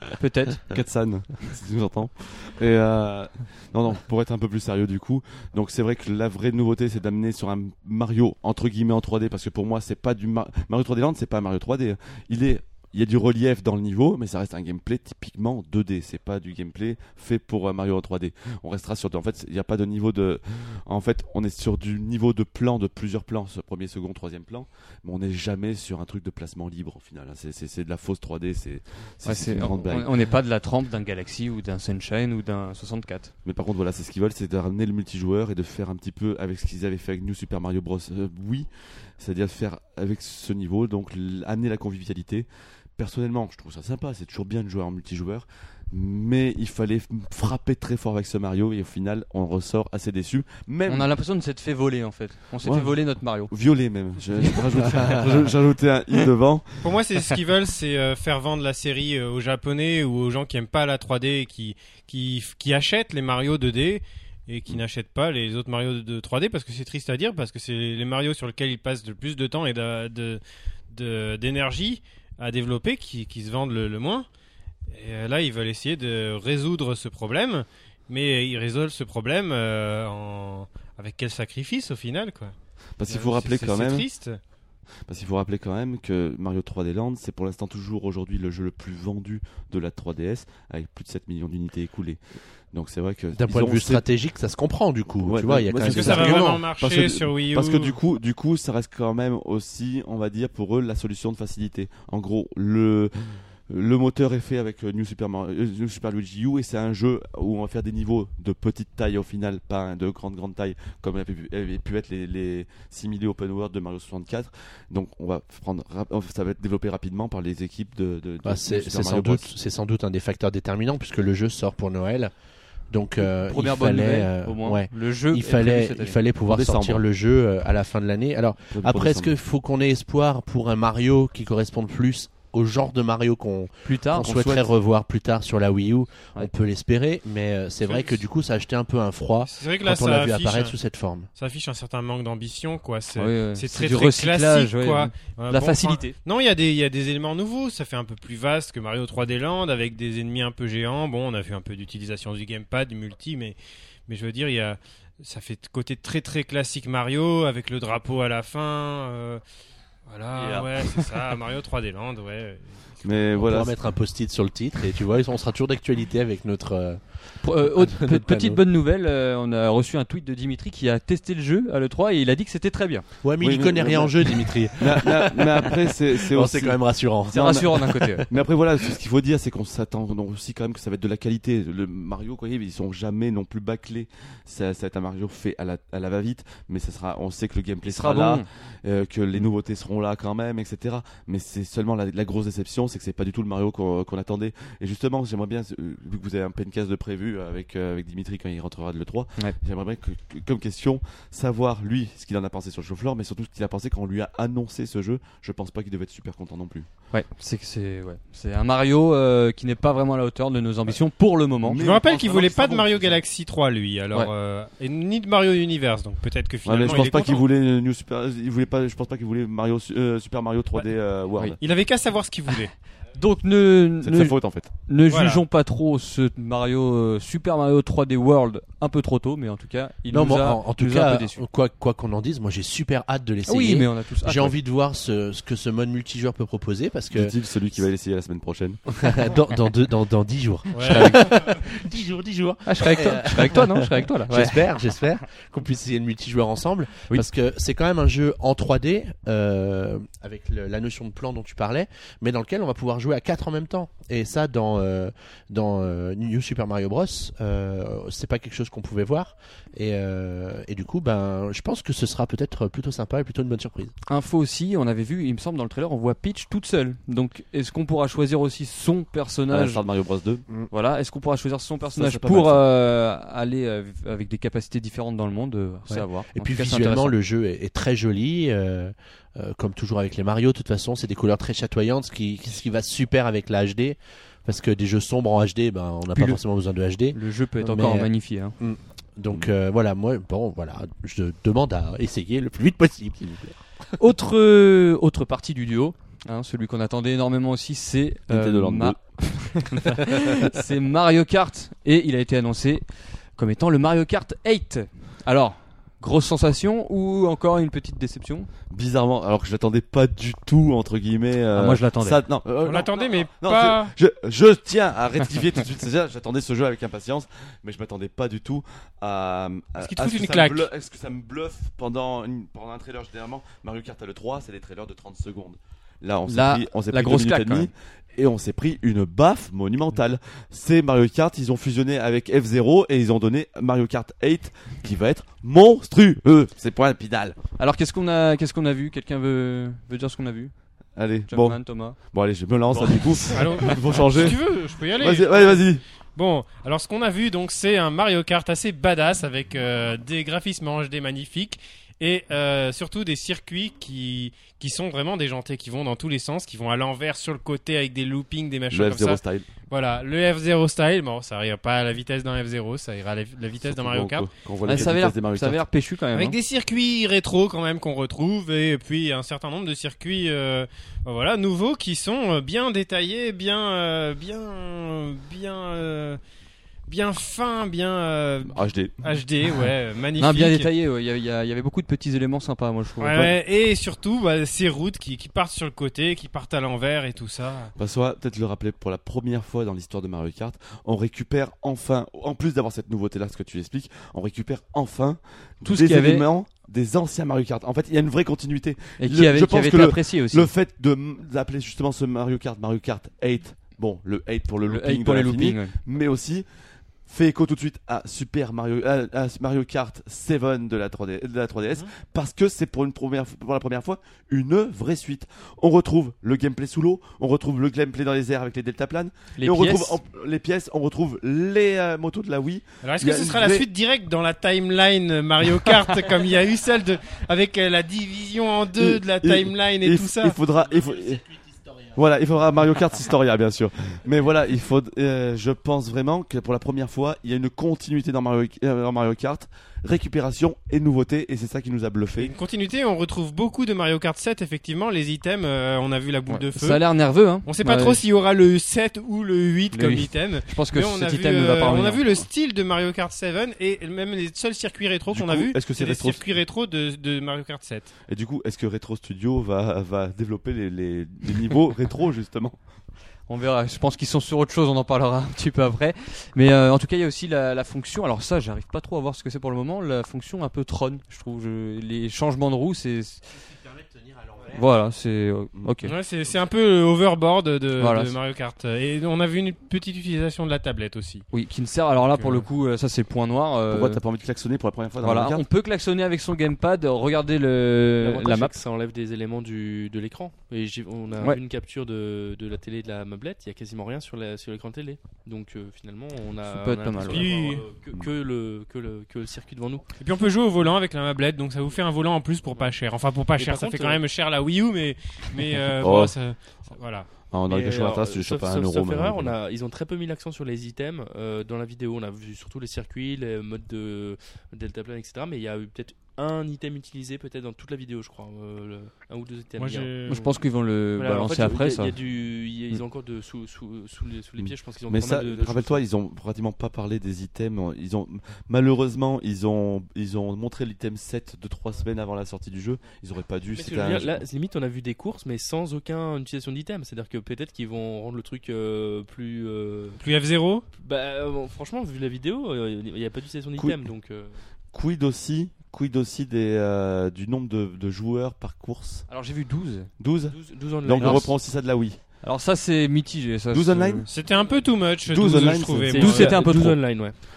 peut-être. Katsan, si tu nous entends. Et euh, non, non, pour être un peu plus sérieux du coup, donc c'est vrai que la vraie nouveauté c'est d'amener sur un Mario entre guillemets en 3D parce que pour moi c'est pas du Mar- Mario 3D Land, c'est pas un Mario 3D. Il est il y a du relief dans le niveau, mais ça reste un gameplay typiquement 2D. C'est pas du gameplay fait pour euh, Mario en 3D. On restera sur. En fait, il n'y a pas de niveau de. En fait, on est sur du niveau de plan de plusieurs plans, ce premier, second, troisième plan, mais on n'est jamais sur un truc de placement libre au final. hein. C'est- C'est c'est de la fausse 3D. C'est c'est- c'est Ouais, c'est- une grande on blague. on n'est pas de la trempe d'un Galaxy ou d'un Sunshine ou d'un 64. Mais par contre, voilà, c'est ce qu'ils veulent, c'est de ramener le multijoueur et de faire un petit peu avec ce qu'ils avaient fait avec New Super Mario Bros. euh, oui, c'est-à-dire faire avec ce niveau, donc l- amener la convivialité. Personnellement, je trouve ça sympa, c'est toujours bien de jouer en multijoueur, mais il fallait f- frapper très fort avec ce Mario et au final, on ressort assez déçu, même On a l'impression de s'être fait voler en fait. On s'est Ouais. fait voler notre Mario. violet même. Je- je rajoute- J'ajoutais un i devant. Pour moi, c'est ce qu'ils veulent, c'est euh, faire vendre la série euh, aux Japonais ou aux gens qui aiment pas la 3D et qui qui qui achètent les Mario 2D et qui n'achètent pas les autres Mario de 3D parce que c'est triste à dire parce que c'est les Mario sur lesquels ils passent le plus de temps et d'a- de de- d'énergie à développer qui qui se vendent le, le moins. Et euh, là, ils veulent essayer de résoudre ce problème, mais ils résolvent ce problème euh, en... avec quel sacrifice au final, quoi. Parce qu'il Euh, faut rappeler c'est- quand c'est- même. C'est triste. Parce qu'il faut rappeler quand même que Mario 3D Land, c'est pour l'instant toujours aujourd'hui le jeu le plus vendu de la 3DS, avec plus de 7 millions d'unités écoulées. Donc c'est vrai que. D'un ils point de ont- vue c'est- stratégique, ça se comprend du coup. Ouais, tu vois, il y a moi, quand Ah, c'est même Est-ce que des ça va arguments. vraiment marcher Parce que- sur Wii U Parce que du coup, du coup, ça reste quand même aussi, on va dire, pour eux, la solution de facilité. En gros, le. Le moteur est fait avec euh, New Super, Mario, euh, New Super Luigi U et c'est un jeu où on va faire des niveaux de petite taille au final, pas hein, de grande grande taille comme avaient pu, avaient pu être les, les similés open world de Mario 64. Donc on va prendre, rap- ça va être développé rapidement par les équipes de. de, de Bah, c'est New Super c'est sans Mario Bros. doute, c'est sans doute un des facteurs déterminants puisque le jeu sort pour Noël. Donc euh, Première il bonne fallait, nouvelle, euh, au moins. ouais, Le jeu. est il prévu fallait, cette il année. fallait pouvoir En décembre. sortir le jeu euh, à la fin de l'année. Alors Prévu pour après, est-ce décembre. qu'il faut qu'on ait espoir pour un Mario qui corresponde plus au genre de Mario qu'on plus tard. qu'on qu'on souhaiterait Ah, souhaite. revoir plus tard sur la Wii U Ouais. On peut l'espérer, mais euh, c'est C'est- vrai que du coup, ça a acheté un peu un froid c'est vrai que là, quand on ça l'a vu affiche, apparaître un, sous cette forme. ça affiche un certain manque d'ambition, quoi. C'est Ouais, ouais. c'est C'est très, du très recyclage, classique, ouais, quoi. ouais. Euh, La bon, facilité. Non, il y, a des- il y a des éléments nouveaux, ça fait un peu plus vaste que Mario 3D Land, avec des ennemis un peu géants. Bon, on a vu un peu d'utilisation du gamepad, du multi, mais, mais je veux dire, il y a, ça fait de côté très très classique Mario, avec le drapeau à la fin. euh, voilà, Yeah. ouais, c'est ça, Mario 3D Land, ouais. Mais On voilà, pourra mettre un post-it sur le titre et tu vois, on sera toujours d'actualité avec notre. euh, Pour- euh, autre- Notre panneau. petite bonne nouvelle, euh, on a reçu un tweet de Dimitri qui a testé le jeu à l'E3 et il a dit que c'était très bien. Ouais, mais Oui, il mais- connaît mais- rien en mais- jeu, Dimitri. Là- là- mais après, c'est c'est Bon, aussi. c'est quand même rassurant. C'est Non, rassurant d'un côté. ouais. Mais après, voilà, ce qu'il faut dire, c'est qu'on s'attend donc aussi quand même que ça va être de la qualité. Le Mario, quoi, ils sont jamais non plus bâclés. Ça, ça va être un Mario fait à la, à la va-vite, mais ça sera, on sait que le gameplay sera, là, euh, que les nouveautés seront là quand même, etc. Mais c'est seulement la, la grosse déception, c'est que c'est pas du tout le Mario qu'on qu'on attendait. Et justement, j'aimerais bien, euh, vu que vous avez un pencast de prévu avec, euh, avec Dimitri quand il rentrera de l'E3, Ouais. j'aimerais bien que, que- comme question, savoir lui ce qu'il en a pensé sur le chauffe-fleur, mais surtout ce qu'il a pensé quand on lui a annoncé ce jeu. Je pense pas qu'il devait être super content non plus. Ouais, c'est que c'est ouais. c'est un Mario euh, qui n'est pas vraiment à la hauteur de nos ambitions pour le moment. Mais Je on me rappelle pense qu'il vraiment voulait que ça pas de vaut, Mario c'est ça. Galaxy 3, lui, alors, Ouais. euh, et ni de Mario Universe, donc peut-être que Ouais, finalement. Ah, mais je il pense est pas qu'il content. voulait euh, New Super, il voulait pas, je pense pas qu'il voulait Mario Su- euh, Super Mario 3D euh, World. Oui. Il avait qu'à savoir ce qu'il voulait. Donc ne C'est de ne, sa faute en fait. ne Voilà. jugeons pas trop ce Mario euh, Super Mario 3D World un peu trop tôt, mais en tout cas il non, nous mais a en, en tout nous a un cas, peu déçus. quoi quoi qu'on en dise, moi j'ai super hâte de Ah l'essayer. oui, mais on a tous J'ai Ah, envie de voir ce, ce que ce mode multijoueur peut proposer parce que Dit-il celui qui va l'essayer la semaine prochaine. dans, dans, deux- dans, dans 10 jours. Ouais. 10 jours, 10 jours. Ah, je serai avec toi, je serai avec toi, non Je serai avec toi là. Ouais. J'espère, j'espère qu'on puisse essayer le multijoueur ensemble Oui. parce que c'est quand même un jeu en 3D euh, avec le- la notion de plan dont tu parlais, mais dans lequel on va pouvoir jouer à 4 en même temps. Et ça, dans euh, dans euh, New Super Mario Bros, euh, c'est pas quelque chose qu'on pouvait voir. Et, euh, et du coup, ben, je pense que ce sera peut-être plutôt sympa et plutôt une bonne surprise. Info aussi, on avait vu, il me semble dans le trailer, on voit Peach toute seule. Donc est-ce qu'on pourra choisir aussi À son la personnage star de Mario Bros 2. Voilà, est-ce qu'on pourra choisir son personnage c'est pas pour mal, ça. euh, aller euh, avec des capacités différentes dans le monde euh, C'est Ouais. à voir. Et En puis tout cas, c'est visuellement, intéressant. le jeu est, est très joli, euh, euh, comme toujours avec les Mario. De toute façon, c'est des couleurs très chatoyantes, ce qui, ce qui va super avec la HD, parce que des jeux sombres en HD, ben, on n'a Puis pas le- forcément besoin de HD. Le jeu peut être Mais- encore magnifié. hein. Donc euh, voilà, moi, bon, voilà, je demande à essayer le plus vite possible, s'il vous plaît. Autre, euh, autre partie du duo, hein, celui qu'on attendait énormément aussi, c'est euh, Nintendo Land Ma- c'est Mario Kart. Et il a été annoncé comme étant le Mario Kart 8. Alors, grosse sensation ou encore une petite déception Bizarrement, alors que je l'attendais pas du tout entre guillemets. euh, Ah, Moi je l'attendais. ça, non, euh, On non, l'attendait, mais non, pas. Je, je tiens à rectifier tout de suite. C'est-à-dire, j'attendais ce jeu avec impatience, mais je m'attendais pas du tout à. à- Est-ce qu'il te à fout ce que une ça me claque bluffe- Est-ce que ça me bluffe pendant, une- pendant un trailer généralement Mario Kart à le 3, c'est des trailers de 30 secondes. Là, on s'est Là, pris, on s'est pris la deux grosse minutes claque, et demie, et on s'est pris une baffe monumentale. C'est Mario Kart, ils ont fusionné avec F0 et ils ont donné Mario Kart 8 qui va être monstrueux. C'est point pidal. Alors qu'est-ce qu'on a, qu'est-ce qu'on a vu Quelqu'un veut, veut dire ce qu'on a vu Allez, bon, Jumpman, Thomas bon, allez, je me lance là, du coup. Allô Ils vont Si changer. tu veux, je peux y aller. Vas-y, vas-y, vas-y. Bon, alors ce qu'on a vu, donc c'est un Mario Kart assez badass avec euh, des graphismes en HD magnifiques Et euh, surtout des circuits qui, qui sont vraiment déjantés, qui vont dans tous les sens, qui vont à l'envers, sur le côté, avec des loopings, des machins Le comme ça. F0 style. Voilà, le F0 style, bon, ça ira pas à la vitesse d'un F0, ça ira à la, la vitesse d'un Surtout Mario quand- Kart. Quand on voit Ah, la ça avait l'air- vitesse des Mario ça avait Kart. l'air péchu quand même. Avec hein. des circuits rétro quand même qu'on retrouve et puis un certain nombre de circuits euh, ben voilà nouveaux qui sont euh, bien détaillés, bien euh, bien euh, bien euh, bien fins, bien euh, HD. HD, ouais, magnifique. Non, bien détaillé, ouais, il y, a- il y a- il y avait beaucoup de petits éléments sympas, moi je trouve. Ouais, ouais, et surtout bah, ces routes qui, qui partent sur le côté, qui partent à l'envers et tout ça. Bah, soit peut-être le rappeler pour la première fois dans l'histoire de Mario Kart, on récupère enfin, en plus d'avoir cette nouveauté-là, ce que tu expliques, on récupère enfin Tout ce des qu'il y avait. éléments des anciens Mario Kart. En fait, il y a une vraie continuité. Et Le- qui avait, je qui pense avait que été le- apprécié aussi. Le fait de d'appeler justement ce Mario Kart Mario Kart 8, bon, le 8 pour le Le looping, hate pour de les l'infini, loopings. ouais. mais aussi fait écho tout de suite à Super Mario à, à Mario Kart 7 de la 3D de la 3DS Mhm. parce que c'est pour une première pour la première fois une vraie suite. On retrouve le gameplay sous l'eau, on retrouve le gameplay dans les airs avec les deltaplanes Les et on pièces. retrouve en- les pièces, on retrouve les euh, motos de la Wii. Alors est-ce Il y que a ce une sera la vraie- suite directe dans la timeline Mario Kart comme il y a eu celle de avec euh, la division en deux de la Il- il- timeline et, il, tout ça il faudra il faut- Voilà, il faudra Mario Kart Historia bien sûr. Mais voilà, il faut euh, je pense vraiment que pour la première fois, il y a une continuité dans Mario, euh, dans Mario Kart, récupération et nouveauté et c'est ça qui nous a Et bluffé. une continuité, on retrouve beaucoup de Mario Kart 7, effectivement, les items, euh, on a vu la boule Ouais. de feu. Ça a l'air nerveux, hein. On sait pas Ouais, trop s'il y aura le 7 ou le 8 Le comme 8. item. Je pense que Mais on a, cet vu, item ne va euh, pas on revenir. a vu le style de Mario Kart 7 et même les seuls circuits rétro Du qu'on a coup, vu. est-ce que c'est les rétro- circuits rétro de, de Mario Kart 7 Et du coup, est-ce que Retro Studio va va développer les, les, les niveaux rétro justement On verra. Je pense qu'ils sont sur autre chose. On en parlera un petit peu après. Mais euh, en tout cas, il y a aussi la, la fonction. Alors ça, j'arrive pas trop à voir ce que c'est pour le moment. La fonction un peu Tron, je trouve. Je- les changements de roue, c'est voilà, c'est euh, ok. Ouais, c'est c'est un peu le overboard de, Voilà, de c'est- Mario Kart. Et on a vu une petite utilisation de la tablette aussi. Oui, qui ne sert. Alors là, pour le coup, euh, ça c'est le point noir. euh, Pourquoi t'as pas envie de klaxonner pour la première fois dans voilà, Mario on Kart peut klaxonner avec son gamepad. Regardez le L'avantage, Euh, la c'est map. que Ça enlève des éléments du, de l'écran. Et j'ai- on a Ouais. vu une capture de, de la télé de la mablette. Il y a quasiment rien sur la- sur l'écran sur télé. Donc euh, finalement, on a. Ça peut on a être pas mal, l'impression ouais. d'avoir, euh, que, que le, que, le, que le circuit devant nous. Et puis on peut jouer au volant avec la mablette, donc ça vous fait un volant en plus pour pas cher. Enfin, pour pas Mais cher, par ça contre, fait euh, quand même cher la Wii U, mais. mais euh, Oh. voilà, ça- ça- voilà. Ah, on a Mais quelque chose à alors, faire, si je sauf- chope à sauf- 1 euro. sauf mais- erreur, on a, ils ont très peu mis l'accent sur les items euh, dans la vidéo. On a vu surtout les circuits, les modes de deltaplane, etc. Mais il y a eu peut-être un item utilisé peut-être dans toute la vidéo, je crois. euh, le- un ou deux items. Moi, Il y a- j'ai- Moi, je pense qu'ils vont le Voilà, en Euh, balancer fait, après il y a- ça. Mm. il y a du- il y a- ils ont encore de sous, sous, sous les, sous les pieds, je pense qu'ils ont Mais pas ça, mal de- de rappelle-toi, ils ont pratiquement pas parlé des items. Ils ont malheureusement, ils ont ils ont montré l'item 7 de 3 semaines avant la sortie du jeu. Ils auraient pas dû. Mais ce que c'était je veux un- dire, là, limite, on a vu des courses, mais sans aucune utilisation d'item. C'est-à-dire que peut-être qu'ils vont rendre le truc euh, plus. euh, Plus F0 Bah, euh, bon, franchement, vu la vidéo, euh, il n'y a pas d'utilisation Cool. d'item. Donc, euh, Quid aussi, quid aussi des euh, du nombre de, de joueurs par course. Alors j'ai vu 12. 12 12, 12 online. Ah, Donc on Alors, reprend aussi ça de la Wii. Alors ça c'est mitigé. Ça, 12 c'est- online C'était un peu too much. 12 12, online, je trouvais. C'est- moi. 12, c'était un peu 12 trop. online, ouais.